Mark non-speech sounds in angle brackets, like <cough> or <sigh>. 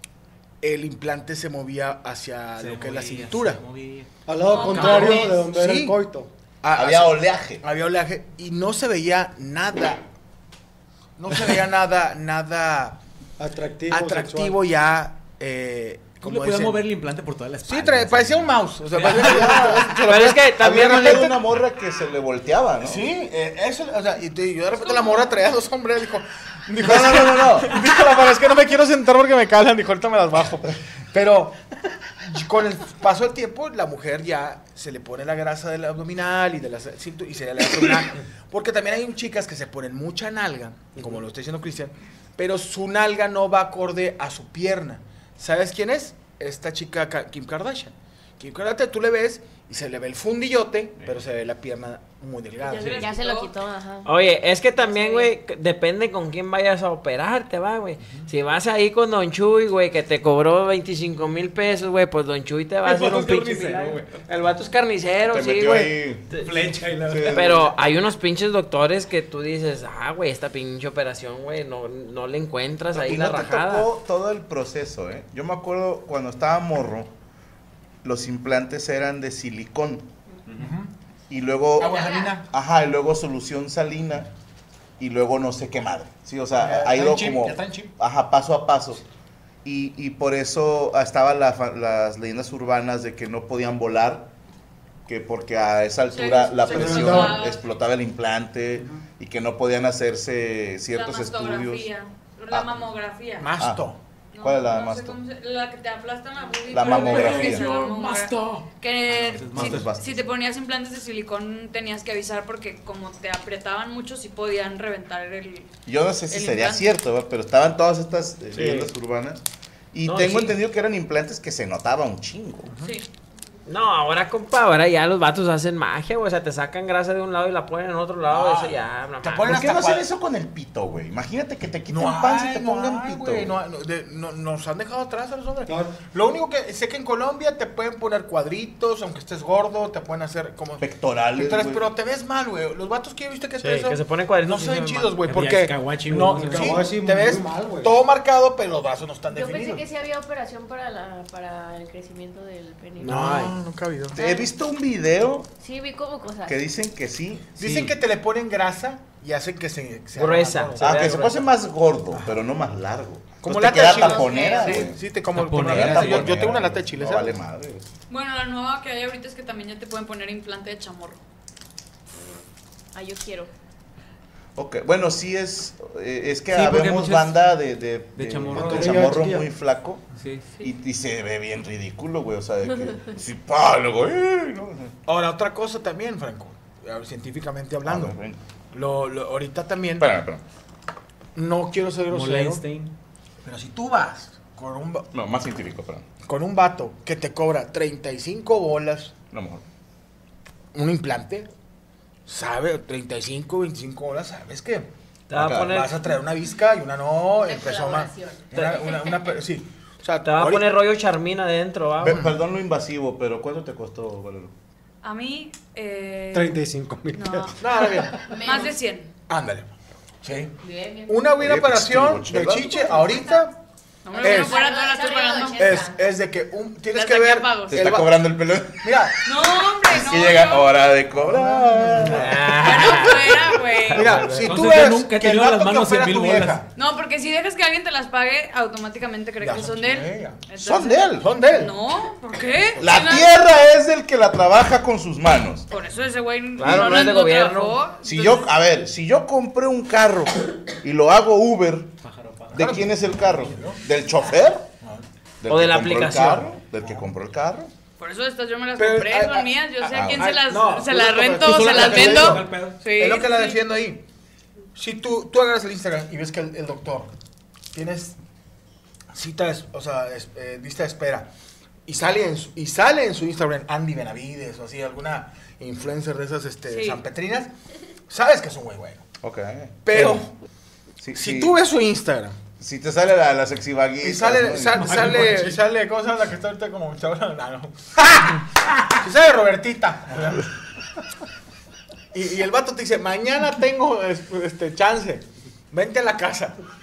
el implante se movía hacia lo que es la cintura. Al lado No, contrario Ah, cabrones. de donde era Sí. el coito. <laughs> A- Había hacia- oleaje. había oleaje y no se veía nada. No se veía nada, nada Atractivo. atractivo ya. Eh, como ¿Cómo le podías dicen. mover el implante por toda la espalda? Sí, trae- así. parecía un mouse. O sea, parecía- <laughs> Ah, Pero es que también Había no le- una morra que se le volteaba, ¿no? sí, eh, eso, o sea, y, te- yo de repente la morra traía dos hombres, dijo, dijo, No, no, no, no. <laughs> dijo la morra, es que no me quiero sentar porque me calan, dijo, ahorita me las bajo. Pero con el paso del tiempo, la mujer ya se le pone la grasa del abdominal y de la cintu- y se le hace una- Porque también hay un chicas que se ponen mucha nalga, como lo está diciendo Cristian, pero su nalga no va acorde a su pierna. ¿Sabes quién es? Esta chica Ka- Kim Kardashian. Kim Kardashian, tú le ves y se le ve el fundillote, pero se ve la pierna muy delgada. Ya, se- ya se lo quitó, ajá. Oye, es que también, güey, c- depende con quién vayas a operarte, va, güey. Si vas ahí con Don Chuy, güey, que te cobró 25 mil pesos, güey, pues Don Chuy te va a El hacer vato un es pinche carnicero, milagro. güey. El vato es carnicero, Te sí, metió güey. ahí. Flecha y la Sí. Pero hay unos pinches doctores que tú dices, ah, güey, esta pinche operación, güey, no, no le encuentras ahí Y la no te rajada. tocó todo el proceso, ¿eh? Yo me acuerdo cuando estaba morro, los implantes eran de silicón. Y luego... Ah, Agua salina. Ajá, y luego solución salina. Y luego no sé qué madre. Sí, o sea, ha ido como. Ajá, paso a paso. Y, y por eso estaban las leyendas urbanas de que no podían volar. Que porque a esa altura Se- la se presión explotaba. explotaba el implante. Y que no podían hacerse ciertos la estudios. mastografía, La Ah. mamografía. Masto. No, ¿Cuál es la no masto? sé cómo se- la que te aplastan la boobie, La pero- mamografía. Esa, la mamografía. Ah, Que no, ese es si- masto, es masto. si te ponías implantes de silicón tenías que avisar porque como te apretaban mucho sí podían reventar el... Yo no sé si El sería implante. cierto, ¿verdad? pero estaban todas estas eh, leyendas urbanas. Y No, tengo sí. entendido que eran implantes que se notaba un chingo. Sí. No, ahora, compa, ahora ya los vatos hacen magia, güey. O sea, te sacan grasa de un lado y la ponen en otro lado. eso ya, no Te Ah, ponen mames. ¿Por qué no hasta hacer cuad- eso con el pito, güey? Imagínate que te quiten No panza y hay, te no pongan hay, pito. güey, güey. no hay, no, de- no- nos han dejado atrás a los hombres. No. Lo único que sé que en Colombia te pueden poner cuadritos, aunque estés gordo, te pueden hacer como Pectorales, pectorales, güey. pero te ves mal, güey. Los vatos que yo he visto que Sí, traen eso que se ponen cuadritos no y se se ven ven chidos, mal. güey, Ya, porque ya, kawachi, güey, no, no se sí, ven kawachi, te muy ves mal, güey. todo marcado, pero los brazos no están Yo pensé definidos. que sí había operación para, la, para el crecimiento del pene. No, nunca ha habido. He visto un video Sí, vi como cosas. que dicen que sí. Dicen que te le ponen grasa y hacen que se, se Gruesa. haga más, Se Ah, vea que se grueso. pone más gordo, pero no más largo. Como Como la lata de Pues queda chiles. taponera, ¿no? güey. Sí, sí, te como el Taponera, Queda yo, yo taponera, tengo una lata de chile, No ¿sabes? vale madre. güey. Bueno, la nueva que hay ahorita es que también ya te pueden poner implante de chamorro. Ah, yo quiero. Ok, bueno, sí es. eh, es que Sí, porque hay habemos muchas- banda de, de, de chamorro. de Ok, chamorro ya, ya. muy flaco Sí. y, y se ve bien ridículo, güey. O sea, de <laughs> que. sí, pa, luego, eh, no. Ahora, otra cosa también, Franco, eh, científicamente hablando. Ah, bueno. Lo, lo- ahorita también, Espera, espera. no quiero ser grosero, Molenstein. pero si tú vas con un, va- No, más científico, perdón. con un vato que te cobra 35 bolas No, mejor. un implante, sabe, 35, 25 bolas, sabes que Te va a Acá, poner, vas a traer una visca y una no, Una empezó más. colaboración. Una, una, una pe- sí. O sea, te va a ahorita- poner rollo charmina adentro, va. Pe- perdón lo invasivo, pero ¿cuánto te costó, Valero? A mí, eh, 35 mil No, <laughs> <laughs> No, ahora bien, más de 100. ándale. Sí. Bien, bien. Una buena Oye, pues, operación tu de bochela. chiche ahorita No me Es. no fuera todas las estoy pagando. es, es de que un, tienes Las que de aquí ver. apago. Te Te el está va- cobrando el <laughs> pelón. Mira, No, hombre, no. Que llega no. hora de cobrar. Ya no fuera, güey. mira, si tú Entonces, ves yo nunca he que el tenido vato las manos que opera en mil tu bolas. vieja, No, porque si dejas que alguien te las pague, automáticamente crees Ya que son son de de él. ella. Entonces- Son de él. son de él. No, ¿por qué? Si La no- tierra es del que la trabaja con sus manos. Por eso ese güey Claro, no es de gobierno. trabajó, Si entonces- yo, a ver, si yo compré un carro y lo hago Uber, ¿de quién es el carro? ¿Del chofer? ¿Del O que de la compró el aplicación. carro? ¿Del que compró el carro? Por eso estas yo me las Pero, compré, ah, son mías. Yo sé ah, a quién ah, se las, no, se tú las lo compraste, rento, tú solo se las las vendiste. vendo. Sí, Es lo que la sí. defiendo ahí. Si tú, tú agarras el Instagram y ves que el, el doctor tienes cita, es- o sea, es- eh, lista de espera, y sale, en su, y sale en su Instagram Andy Benavides o así, alguna influencer de esas este, Sí. sanpetrinas, sabes que es un güey bueno. Ok. Pero Si, si si- tú ves su Instagram Si te sale la, la sexy vaguita, y sale, ¿no? sal- Y- sale, sale, ¿cómo se llama la que está ahorita como chaval? No, no. Si sale Robertita. Y, y el vato te dice, mañana tengo es- este chance, vente a la casa.